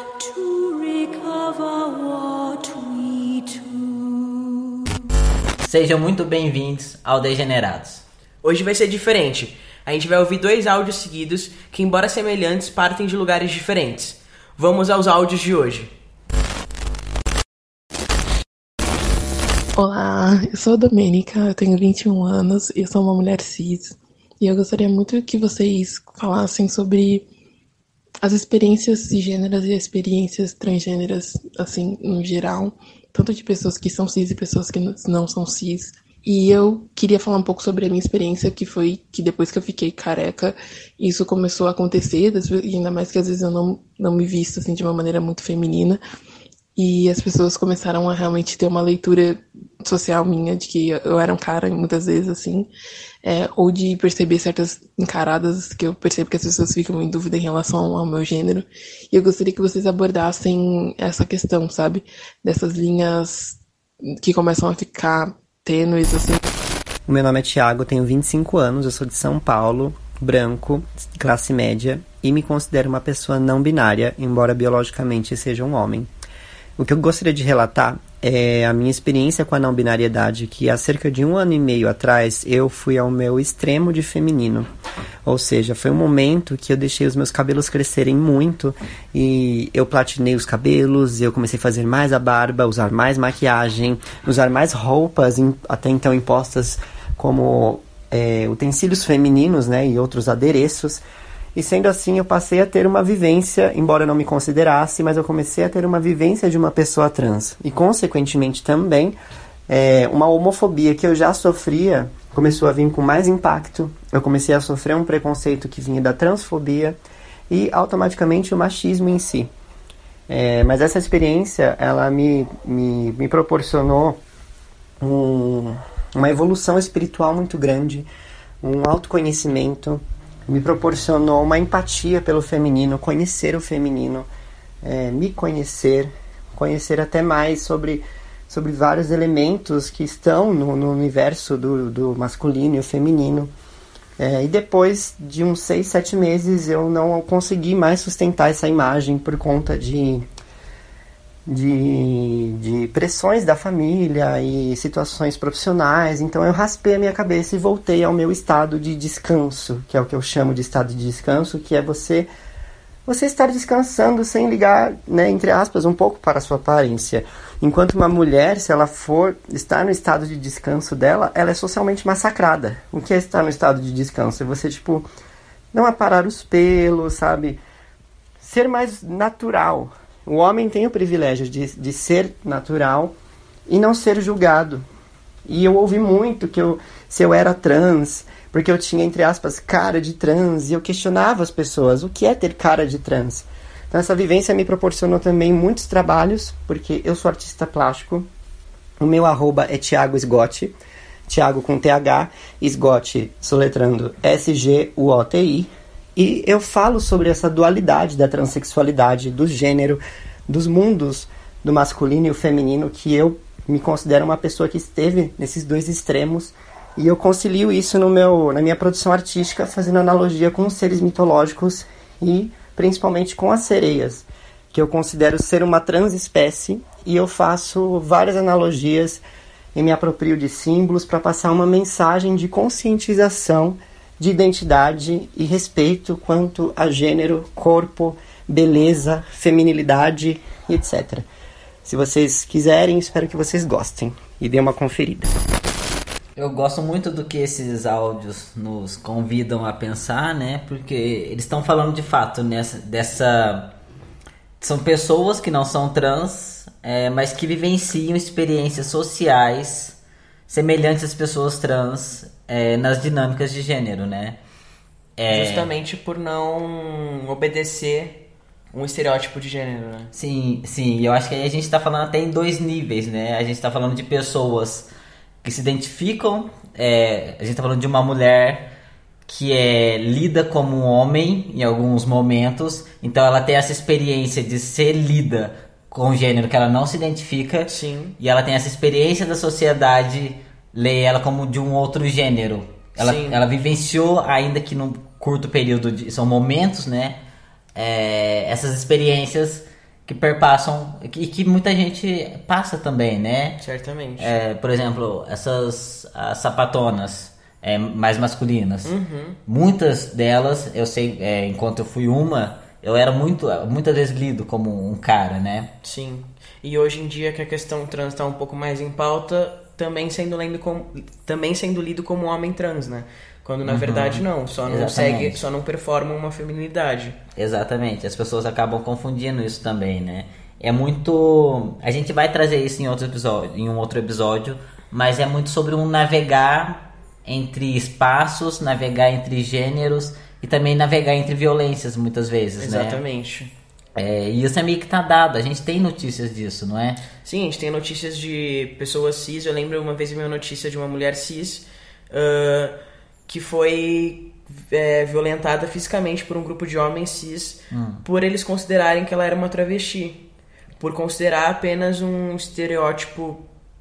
to recover what we took. Sejam muito bem-vindos ao Degenerados. Hoje vai ser diferente. A gente vai ouvir dois áudios seguidos que, embora semelhantes, partem de lugares diferentes. Vamos aos áudios de hoje. Olá, eu sou a Domênica, eu tenho 21 anos e eu sou uma mulher cis. E eu gostaria muito que vocês falassem sobre as experiências cisgêneras e experiências transgêneras, assim, no geral, tanto de pessoas que são cis e pessoas que não são cis. E eu queria falar um pouco sobre a minha experiência, que foi que depois que eu fiquei careca, isso começou a acontecer, ainda mais que às vezes eu não, não me visto assim de uma maneira muito feminina. E as pessoas começaram a realmente ter uma leitura social minha de que eu era um cara muitas vezes assim, é, ou de perceber certas encaradas que eu percebo que as pessoas ficam em dúvida em relação ao meu gênero. E eu gostaria que vocês abordassem essa questão, sabe? Dessas linhas que começam a ficar tênues, assim. O meu nome é Thiago, tenho 25 anos, eu sou de São Paulo, branco, classe média e me considero uma pessoa não binária, embora biologicamente seja um homem. O que eu gostaria de relatar é a minha experiência com a não binariedade, que há cerca de um ano e meio atrás eu fui ao meu extremo de feminino. Ou seja, foi um momento que eu deixei os meus cabelos crescerem muito e eu platinei os cabelos, eu comecei a fazer mais a barba, usar mais maquiagem, usar mais roupas até então impostas como é, utensílios femininos né, e outros adereços. E sendo assim, eu passei a ter uma vivência, embora eu não me considerasse, mas eu comecei a ter uma vivência de uma pessoa trans. E, consequentemente, também, é, uma homofobia que eu já sofria começou a vir com mais impacto. Eu comecei a sofrer um preconceito que vinha da transfobia e, automaticamente, o machismo em si. É, mas essa experiência, ela me, me, me proporcionou um, uma evolução espiritual muito grande, um autoconhecimento, me proporcionou uma empatia pelo feminino, conhecer o feminino, é, me conhecer, conhecer até mais sobre, sobre vários elementos que estão no, no universo do, do masculino e o feminino. É, e depois de uns seis, sete meses eu não consegui mais sustentar essa imagem por conta de de, de pressões da família e situações profissionais. Então eu raspei a minha cabeça e voltei ao meu estado de descanso, que é o que eu chamo de estado de descanso, que é você você estar descansando sem ligar, né, entre aspas, um pouco para a sua aparência. Enquanto uma mulher, se ela for estar no estado de descanso dela, ela é socialmente massacrada. O que é estar no estado de descanso? É você, tipo, não aparar os pelos, sabe? Ser mais natural, o homem tem o privilégio de, de ser natural e não ser julgado. E eu ouvi muito que eu, se eu era trans, porque eu tinha, entre aspas, cara de trans, e eu questionava as pessoas, o que é ter cara de trans? Então essa vivência me proporcionou também muitos trabalhos, porque eu sou artista plástico, o meu arroba é Thiago Esgote, Thiago com TH, Esgote soletrando S-G-U-O-T-I, e eu falo sobre essa dualidade da transexualidade, do gênero, dos mundos do masculino e o feminino, que eu me considero uma pessoa que esteve nesses dois extremos. E eu concilio isso no meu, na minha produção artística, fazendo analogia com os seres mitológicos e principalmente com as sereias, que eu considero ser uma transespécie. E eu faço várias analogias e me aproprio de símbolos para passar uma mensagem de conscientização de identidade e respeito quanto a gênero, corpo, beleza, feminilidade e etc. Se vocês quiserem, espero que vocês gostem e dêem uma conferida. Eu gosto muito do que esses áudios nos convidam a pensar, né? Porque eles estão falando de fato nessa, dessa. São pessoas que não são trans, é, mas que vivenciam experiências sociais semelhantes às pessoas trans é, nas dinâmicas de gênero, né? É... Justamente por não obedecer um estereótipo de gênero, né? Sim, sim. Eu acho que aí a gente tá falando até em dois níveis, né? A gente tá falando de pessoas que se identificam, é, a gente tá falando de uma mulher que é lida como um homem em alguns momentos, então ela tem essa experiência de ser lida com um gênero que ela não se identifica, Sim. e ela tem essa experiência da sociedade ler ela como de um outro gênero. Ela, Sim. ela vivenciou, ainda que num curto período, de, são momentos, né? é, essas experiências que perpassam e que, que muita gente passa também, né? Certamente. É, por exemplo, essas as sapatonas é, mais masculinas. Uhum. Muitas delas, eu sei, é, enquanto eu fui uma, eu era muito, muitas vezes lido como um cara, né? Sim. E hoje em dia que a questão trans está um pouco mais em pauta, também sendo, lido como, também sendo lido como homem trans, né? Quando na verdade não, só não Uhum. Exatamente. segue, só não performa uma feminilidade. Exatamente, as pessoas acabam confundindo isso também, né? É muito. A gente vai trazer isso em outro episódio, em um outro episódio, mas é muito sobre um navegar entre espaços, navegar entre gêneros e também navegar entre violências muitas vezes, né? Exatamente. É, e isso é meio que tá dado, a gente tem notícias disso, não é? Sim, a gente tem notícias de pessoas cis. Eu lembro uma vez vi uma notícia de uma mulher cis ah, que foi é, violentada fisicamente por um grupo de homens cis por eles considerarem que ela era uma travesti. Por considerar apenas um estereótipo